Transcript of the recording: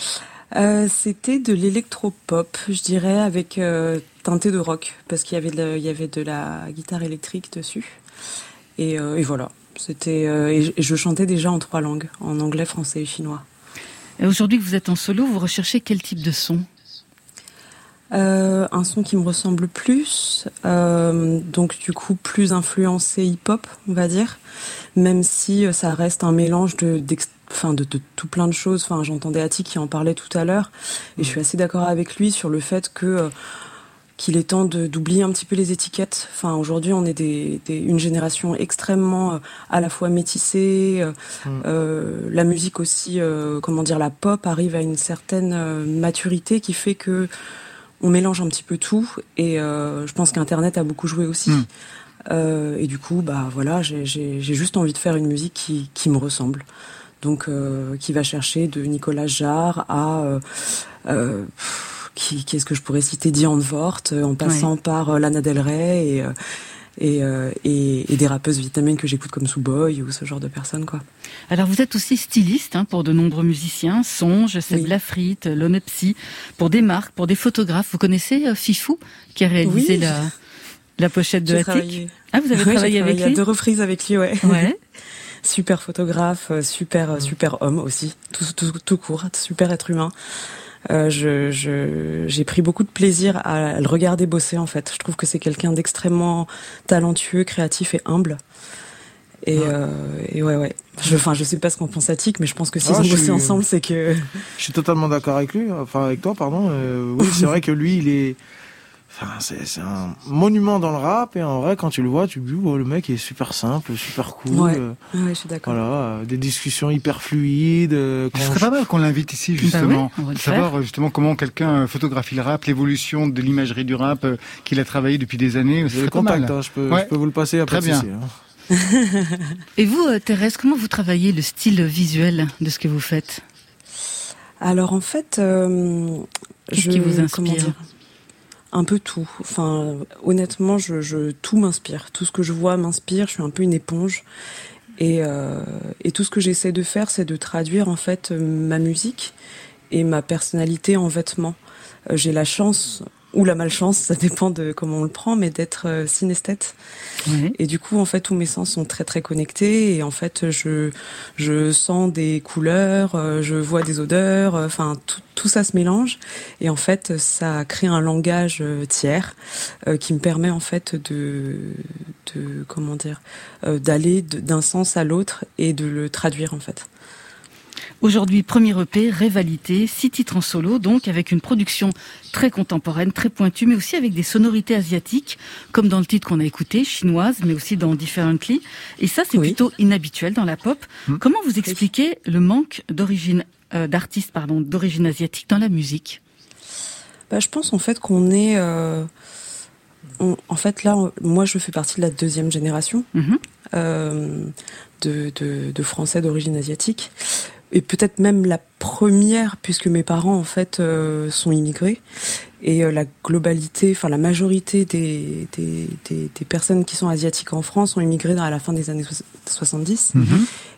Euh, c'était de l'électropop, je dirais, avec euh, teinté de rock, parce qu'il y avait de la, il y avait de la guitare électrique dessus. Et, euh, et voilà, c'était euh, et, je- chantais déjà en trois langues, en anglais, français et chinois. Et aujourd'hui que vous êtes en solo, vous recherchez quel type de son? Un son qui me ressemble plus, donc du coup plus influencé hip-hop, on va dire, même si ça reste un mélange de, d'ex- enfin de, de tout plein de choses. Enfin, j'entendais Ati qui en parlait tout à l'heure, et je suis assez d'accord avec lui sur le fait que euh, qu'il est temps de- d'oublier un petit peu les étiquettes. Enfin, aujourd'hui, on est des, des- une génération extrêmement euh, à la fois métissée. euh, Mm. la musique aussi, comment dire, la pop arrive à une certaine maturité qui fait que on mélange un petit peu tout. Et je pense qu'Internet a beaucoup joué aussi. Mm. Et du coup, bah voilà, j'ai- j'ai j'ai juste envie de faire une musique qui, qui me ressemble. Donc, euh, qui va chercher de Nicolas Jarre à euh, euh, qui, qu'est-ce que je pourrais citer Diane Vort, euh, en passant par euh, Lana Del Rey et, et, euh, et, et, des rappeuses vitamines que j'écoute comme Sue Boy ou ce genre de personnes quoi. Alors vous êtes aussi styliste hein, pour de nombreux musiciens, Songe, Seb oui. Lafrite, Lonepsy, pour des marques, pour des photographes. Vous connaissez Fifou qui a réalisé oui. la, la pochette de Attic? Ah vous avez oui, travaillé avec lui à deux reprises avec lui ouais. Ouais. super photographe, super super homme aussi, tout, tout, tout court, super être humain. Euh, je, je, j'ai pris beaucoup de plaisir à le regarder bosser en fait. Je trouve que c'est quelqu'un d'extrêmement talentueux, créatif et humble. Et, ouais. Euh, et ouais, ouais. Je, enfin, je sais pas ce qu'on pense à Tic, mais je pense que s'ils ah, ont bossé suis... ensemble, c'est que. Je suis totalement d'accord avec lui, enfin avec toi, pardon. Euh, oui, c'est vrai que lui, il est. Enfin, c'est un monument dans le rap et en vrai, quand tu le vois, tu te dis, oh, le mec est super simple, super cool. Ouais, ouais je suis d'accord. Voilà, euh, des discussions hyper fluides. Euh, Ce serait pas mal qu'on l'invite ici, justement. Bah oui, savoir faire. justement comment quelqu'un photographie le rap, l'évolution de l'imagerie du rap euh, qu'il a travaillé depuis des années. J'ai le contact, hein, je, peux, ouais. je peux vous le passer après. Très bien. Ici, hein. et vous, Thérèse, comment vous travaillez le style visuel de ce que vous faites? Alors en fait, euh, Qu'est-ce qui vous inspire? Un peu tout. Enfin, honnêtement, je, je tout m'inspire. Tout ce que je vois m'inspire. Je suis un peu une éponge. Et, euh, et tout ce que j'essaie de faire, c'est de traduire en fait ma musique et ma personnalité en vêtements. Euh, J'ai la chance ou la malchance, ça dépend de comment on le prend, mais d'être euh, synesthète. Oui. Et du coup, en fait, tous mes sens sont très très connectés. Et en fait, je je sens des couleurs, euh, je vois des odeurs. euh, Enfin, tout, tout ça se mélange. Et en fait, ça crée un langage euh, tiers euh, qui me permet en fait de de comment dire euh, d'aller d'un sens à l'autre et de le traduire en fait. Aujourd'hui, premier EP, Révalité, six titres en solo, donc avec une production très contemporaine, très pointue, mais aussi avec des sonorités asiatiques, comme dans le titre qu'on a écouté, chinoise, mais aussi dans Differently. Et ça, c'est Oui. plutôt inhabituel dans la pop. Hmm. Comment vous expliquez le manque d'origine, euh, d'artistes, pardon, d'origine asiatique dans la musique? Bah, je pense en fait qu'on est. euh, on- en fait, là, on- moi, je fais partie de la deuxième génération Mhm. euh, de, de, de Français d'origine asiatique. Et peut-être même la première, puisque mes parents, en fait, euh, sont immigrés. Et euh, la globalité, enfin la majorité des, des, des, des personnes qui sont asiatiques en France ont immigré à la fin des années soix- 70. Mhm.